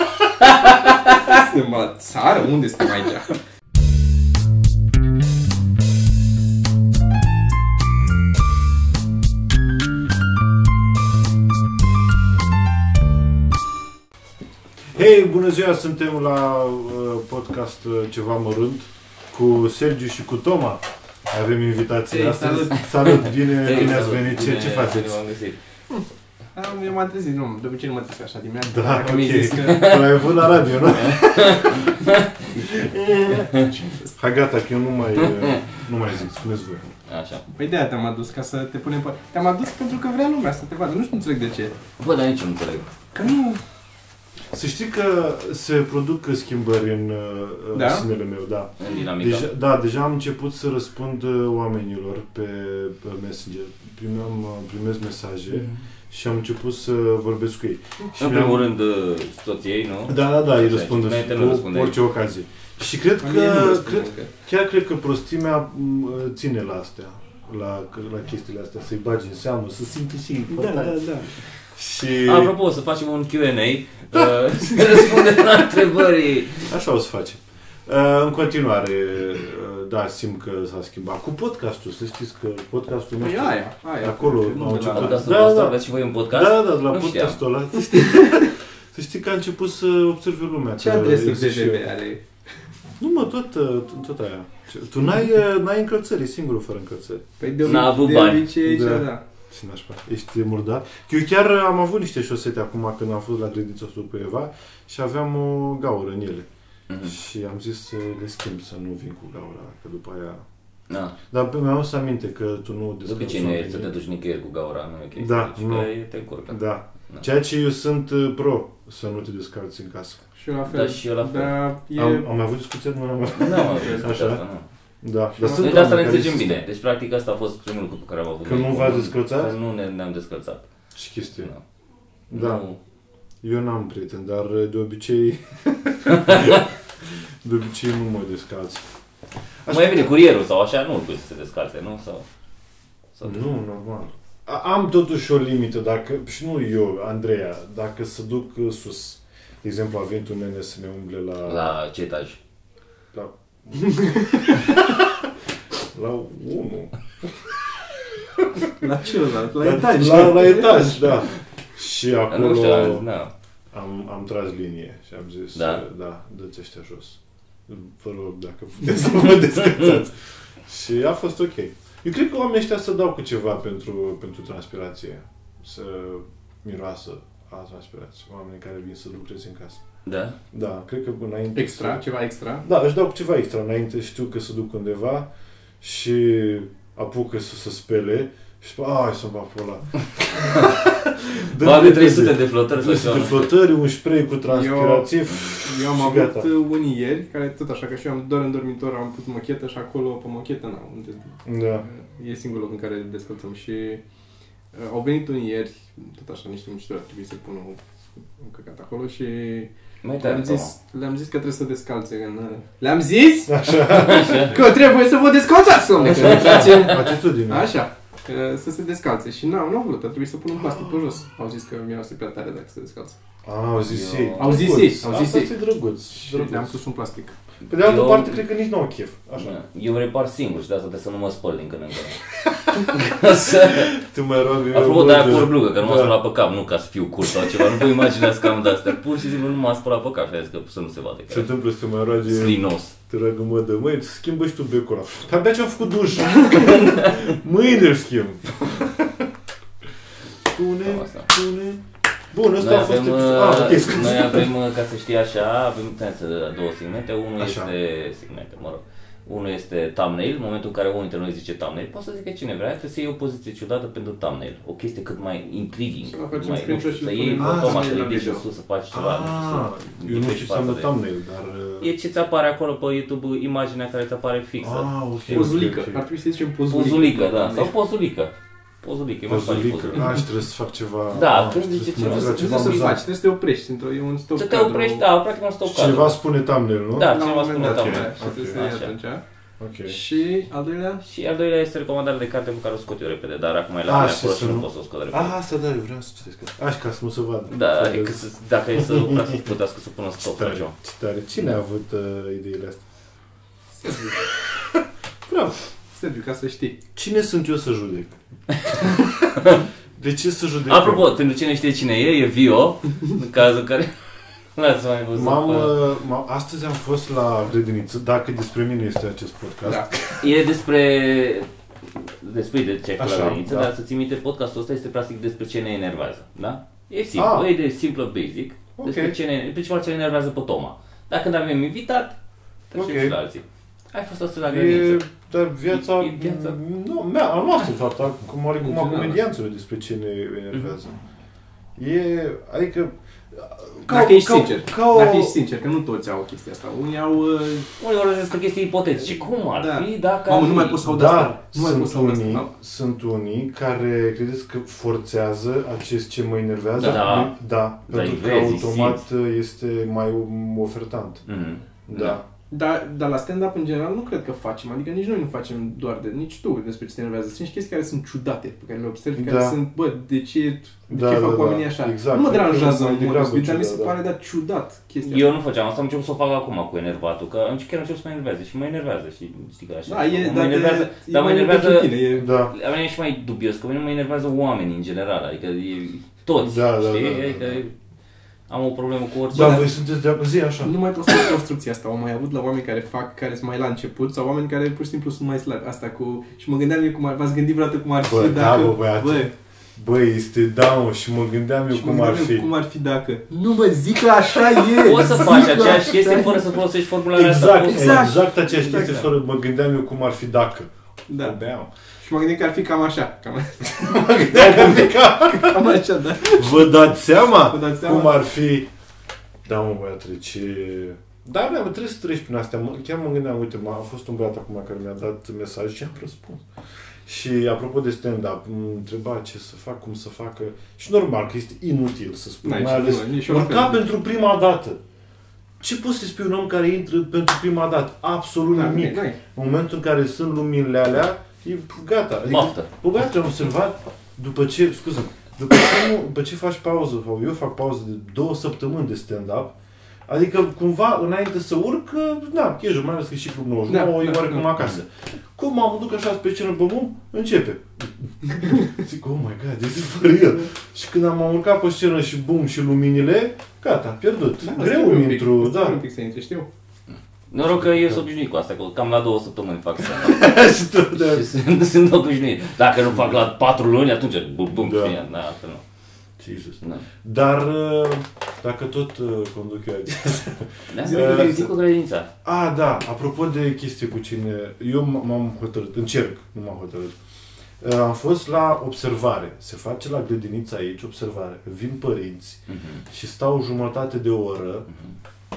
Suntem la țară? Unde suntem aici? Hei, bună ziua! Suntem la uh, podcast uh, Ceva Mărunt cu Sergiu și cu Toma. Avem invitații Hei, astăzi. salut! Salut! Bine, Ei, bine ați salut, venit! Ce, bine- ce faceți? bine v-am găsit. Am, eu m-am trezit, nu, de obicei nu mă trezesc așa dimineața. Da, Dacă mi-ai ok. zis că... Tu l-ai avut la radio, nu? Hai gata, că eu nu mai, uh, nu mai zic, spuneți voi. Așa. Păi de-aia te-am adus, ca să te punem pe... Te-am adus pentru că vrea lumea să te vadă, nu știu înțeleg de ce. Bă, dar nici nu înțeleg. Că nu... Să știi că se produc schimbări în uh, Da? sinele meu, da. În dinamica. Deja, da, deja am început să răspund uh, oamenilor pe, pe Messenger. Primeam, uh, primesc mesaje Mm. și am început să vorbesc cu ei. Și În mi-am- primul rând, uh, soției, nu? Da, da, da, îi Așa, răspund înainte nu cu răspundeai. orice ocazie. Și cred Mie nu că, răspunde cred, încă. chiar cred că prostimea m, ține la astea, la, la chestiile astea, să-i bagi în seamă, să simte și ei Da, da, importanți. da. Și Apropo, o să facem un Q&A, Da. uh, să răspundem la întrebări. așa o să facem. Uh, În continuare, uh, da, simt că s-a schimbat cu podcastul, să știți că podcastul Păi nostru... aia, aia. da. Acolo m-au Nu de la- început. Podcastul Da, vostru, da. aveți și voi un Da, podcast? da, da, la Nu știam. podcastul ăla, să știi, să știi că a început să observe lumea. Ce că adresă există și- VVV are? Nu mă, tot, tot, tot aia. Ce- Tu n-ai, uh, n-ai încălțări, e singurul fără încălțări. Păi de, N-a avut de bani. obicei aici, Da. da. Și nașpa, ești murdar. Eu chiar uh, am avut niște șosete acum când am fost la grădinițul pe Eva și aveam o gaură în ele. Mhm. Și am zis să le schimb, să nu vin cu gaura, că după aia... Da. Dar pe mi-am să aminte că tu nu De descansi. obicei nu e să te duci nicăieri cu gaura, nu e ok. Da, Deci nu. că e- te încurcă. Da. Da. Ceea ce eu sunt uh, pro, să nu te descalți în casă. Și eu la fel. Da, și eu la fel. Dar e... Am, am mai avut discuția? Nu am mai... Nu, Da, mă, Așa. asta, nu. Da. Și Dar am- sunt Deci asta ne oameni care înțelegem insistă. bine. Deci, practic, asta a fost primul lucru pe care l-am avut. Că nu noi. v-ați descălțat? Că nu ne, ne-am descălțat. Și chestii. Nu. Da. Nu. Eu n-am prieten, dar uh, de obicei... de obicei nu mă descalț. Așa- Mai vine curierul sau așa, nu îl să se descalțe, nu? Sau... sau Nu, normal. A- Am totuși o limită, dacă, și nu eu, Andreea, dacă se duc uh, sus. De exemplu, a venit un nene să ne umble la... La ce etaj? La... la 1. La celălalt, la etaj. Da, La, la etaj, da. Și acolo Nu știu, da. am, am tras linie și am zis, Da? da, da dă-ți ăștia jos. Vă rog, dacă puteți să vă descățați. și a fost ok. Eu cred că oamenii ăștia să dau cu ceva pentru, pentru transpirație. Să miroasă a transpirație. Oamenii care vin să lucreze în casă. Da? Da, cred că înainte... Extra, Să... ceva extra. Da, își dau cu ceva extra înainte. Știu că se duc undeva și apucă să se spele și spune, ai să-mi va pula. Bagă 300 de flotări sau 300 de ceva. flotări, un spray cu transpirație. Eu am și avut gata. uh, unii ieri, care tot așa, că și eu am doar în dormitor, am pus mochetă și acolo pe mochetă, na, unde Da. e singurul loc în care descălțăm și uh, au venit unii ieri, tot așa, niște muncitori, ar trebui să pună un căcat acolo și Mai Da, tare, le-am zis. zis, le-am zis că trebuie să descalțe în... uh, Le-am zis că trebuie să vă descalțați, domnule, că intrați în- Atitudine. Așa, că să se descalțe și n-au, n-au vrut, a trebuit să pun un plastic pe jos. Au zis că mi-era prea tare dacă se descalță. A, au zis Eu- ei. Au zis Drăguț. ei, au zis Asta ei. este drăguț. Și drăguț. le-am pus un plastic. Pe de altă Eu- Da. parte, cred că nici nu au chef. Așa. Eu repar singur și de asta trebuie să nu mă spăl din când în când. Te mai rog eu. Apropo, bă, dar de- cu blugă, că nu m-a Da. spălat pe cap, nu ca să fiu curt sau ceva, nu vă imaginați că am de astea. Pur și simplu nu m-a spălat pe cap și a zis că să nu se vadă Se că întâmplă să te mai roage, slinos. te roagă mă de măi, îți schimbă și tu becul ăla. Dar abia ce-am făcut duș. Mâine îl schimb. Cam Spune, asta. spune. Bun, ăsta noi a fost avem, episodul. Ah, ok, uh, scuze. noi avem, uh, ca să știi așa, avem putem să două segmente. Unul Așa. este segmente, mă rog. Unul este thumbnail, în momentul în care unul dintre noi zice thumbnail, poți să zică cine vrea, trebuie să iei o poziție ciudată pentru thumbnail, o chestie cât mai intriguing, Să facem mai, nu știu, screenshot și să îl iei punem la fotoma, să thumbnail la ridici în video. sus, să faci ceva, nu Ah, știu, să eu nu știu ridici ce fața înseamnă de- thumbnail, dar... uh, E exact. ce ți apare acolo pe YouTube, imaginea care ți apare fixă. Ah, ok, ok, Pozulică, ok. ar trebui să zicem pozulică. Pozulică, da, sau pozulică. Pozulică, e mai faci Pozulică. pozulică. Ah, și trebuie să fac ceva... Da, ah, când și zice mă ceva, duc la Nu trebuie să-l amuzant. faci, trebuie să te oprești, într-o, e un stop Să te cadru. oprești, da, practic un Și stop Ceva spune thumbnail, nu? Da, la un cineva moment spune dat, thumbnail. da, și trebuie să iei Așa. atunci. Ok. Și al doilea? Și al doilea este recomandarea de carte pe care o scot eu repede, dar acum e la Ah, mine și acolo să și nu nu- pot să o scot repede. Ah, asta da, eu vreau să citesc. Așa ca să nu se vadă. Da, Să adică vezi. să, dacă e să vrea să putească să pună Ce stop sau tare, ceva. ce tare. Cine a avut uh, ideile astea? Bravo. Sergiu, ca să știi. Cine sunt eu să judec? De ce să judec? Apropo, pentru cine știe cine e, e Vio, în cazul care... L-ați mai văzut. M-am, pe- uh, m-am, astăzi am fost la grădiniță, dacă despre mine este acest podcast. Da. E despre despre de ce ai Așa, la graniță, da. dar să ții minte, podcastul ăsta este practic despre ce ne enervează, da? E simplu, Ah. e de simplă basic, Ok. despre ce ne, în principal ce ne enervează pe Toma. Dacă când avem invitat, trecem Ok. și la alții. Ai fost astăzi la E, graniță. dar viața, E- e viața. Nu, mea, a noastră, de fapt, a- cum are cum a Funcțională. comedianților despre ce ne enervează. E, adică, Mhm. Dacă ești sincer. Ca o, Dacă ești sincer, că nu toți au chestia asta. Unii au... uh, Unii vorbesc că chestii ipotetice. Cum ar Da. fi dacă Mamă, ar nu mai fi? pot să aud da, asta. Nu mai pot sunt să aud asta. unii, da. sunt unii care credeți că forțează acest ce mă enervează? Da. da Da, pentru îi că vezi, îi automat este mai ofertant. Mhm. Da. Dar, dar la stand-up în general nu cred că facem, adică nici noi nu facem doar de, nici tu despre ce te enervează. Sunt niște chestii care sunt ciudate, pe care le observi, Da. care sunt, bă, de ce, de Da, ce da, fac da, oamenii așa? exact. Nu mă Cred că deranjează mai în mod degrabă deosebit, dar mi se ciudat, da. pare, dar ciudat chestia Eu nu făceam asta, am început să o fac acum cu enervatul, că am- chiar încep să mă enerveze și mă enervează și știi că așa. Da, e, mă dar, enervează, te, dar mă mai mult pentru enervează, tine, e, Da. La mine e și mai dubios, că pe mine mă enervează oamenii în general, adică e, toți, Da, da, știi? da, da, da. adică am o problemă cu orice. Da, voi sunteți de zi așa. nu mai pot să fac construcția asta. Am mai avut la oameni care fac, care sunt mai la început sau oameni care pur și simplu sunt mai slabi. Asta cu... Și mă gândeam eu cum ar... V-ați gândit vreodată cum ar fi Bă, da, dacă... bă, băiat. Băi, este down și mă gândeam eu și mă cum ar gândeam eu fi. cum ar fi dacă... Nu mă zic că așa e! Poți să zic faci că aceeași așa chestie e. fără să folosești formula asta. Exact, Poți- Exact. exact, exact aceeași Exact, chestie, da. fără mă gândeam eu cum ar fi dacă. Da. Beam. Și mă gândeam că ar fi cam așa. Cam, Mă gândeam că ar fi ca- cam așa, da. Vă dați seama Vă dați seama? cum ar fi? Da, mă, băiatule, ce... Da, da, mă, trebuie să treci prin astea. Mă- Chiar mă gândeam, uite, m-a- a fost un băiat acum care mi-a dat mesaj și am răspuns. Și apropo de stand-up, îmi întreba ce să fac, cum să facă. Și normal că este inutil să spun, N-ai mai ce- ales nu, nici eu la urca fel. pentru prima dată. Ce poți să-i spui un om care intră pentru prima dată? Absolut Da, nimic. nimic, n-ai. În momentul în care sunt luminile alea, e gata. Adică, Baftă. bă, băiatul, am observat, după ce, scuză după ce, nu, după ce faci pauză, sau eu fac pauză de două săptămâni de stand-up, Adică, cumva, înainte să urc, na, ești, mai ales că e și Club 99, Da, e da, oarecum da. acasă. Cum am duc așa pe scenă, bă, bum, începe. Zic, oh my god, this is for real. Și când am urcat pe scenă și bum și luminile, gata, pierdut. Da, Greu stai un îmi pic, intru, stai Un da. pic să intri, știu. Noroc că eu sunt obișnuit cu asta, că cam la două săptămâni fac asta. și tot, da. Și sunt, sunt obișnuit. Dacă nu fac la patru luni, atunci bum, bum, Da. știi, da, asta nu. Jesus. Da. Dar uh, dacă tot uh, conduc eu acest... Zi cu Da? credința. Zic cu credința. A, da, apropo de chestii cu cine... Eu m- m-am hotărât, încerc, nu m-am hotărât. Uh, Am fost la observare. Se face la grădinița aici observare. Vin părinți Mhm. și stau jumătate de oră Mhm.